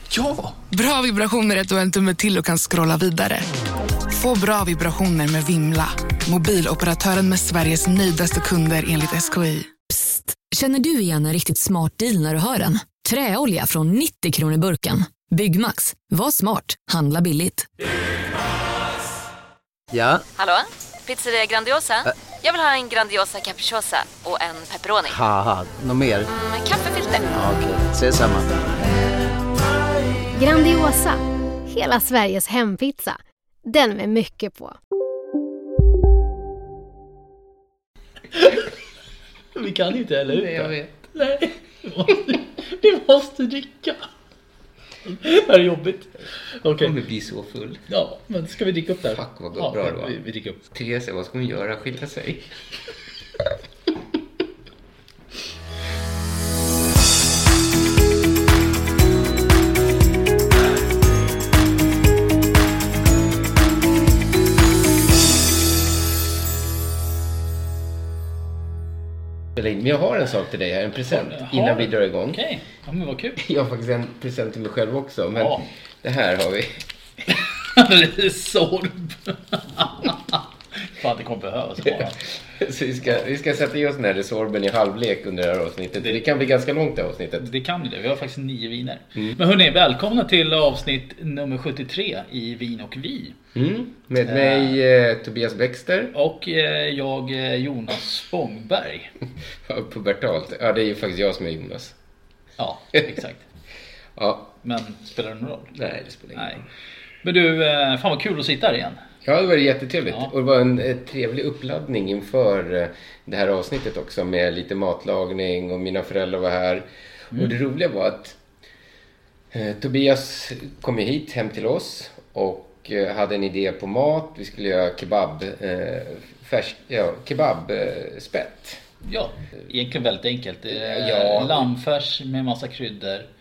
Ja! Bra vibrationer är att du har en tumme till och kan scrolla vidare. Få bra vibrationer med Vimla. Mobiloperatören med Sveriges nöjdaste kunder enligt SKI. Psst! Känner du igen en riktigt smart deal när du hör den? Träolja från 90 kronor burken. Byggmax. Var smart. Handla billigt. Ja, Hallå? Pizzeria Grandiosa? Ä- Jag vill ha en Grandiosa capriciosa och en pepperoni. haha, något mer? Med kaffefilter. Ja, Okej, ses samma. Grandiosa, hela Sveriges hempizza. Den med mycket på. Vi kan inte hälla ut Jag det. vet. Nej, vi måste, vi måste dricka. Det här är jobbigt. Okej, Jag kommer bli så full. ja, men ska vi dricka upp det här? Fuck, vad bra det var. Vi, vi dricker upp. Therese, vad ska hon göra? Skilja sig? Eller, Men jag har en sak till dig här, en present Har innan du? vi drar igång. Okej, ja men vad kul. Jag har faktiskt en present till mig själv också, men Ja. det här har vi. Det är sorb. Fan, det kommer behövas. bara. Så vi ska, vi ska sätta i oss den här Resorben i halvlek under det här avsnittet. Det kan bli ganska långt det här avsnittet. Det kan ju det. Vi har faktiskt nio viner. Mm. Men hörni, välkomna till avsnitt nummer 73 i Vin och vi. Mm. Med mig eh, Tobias Bäckster. Och eh, jag eh, Jonas Spångberg. Ja, Pubertalt. Ja, det är ju faktiskt jag som är Jonas. Ja, exakt. Ja, Men spelar det någon roll? nej det spelar ingen Nej. roll. Men du, eh, fan vad kul att sitta här igen. Ja, det var jättetrevligt. Ja. Och det var en eh, trevlig uppladdning inför eh, det här avsnittet också med lite matlagning och mina föräldrar var här. Mm. Och det roliga var att eh, Tobias kom ju hit hem till oss och eh, hade en idé på mat. Vi skulle göra kebab, eh, färs, ja, kebab eh, spett. Ja, egentligen väldigt enkelt. Eh, Ja. Lammfärs med massa kryddor.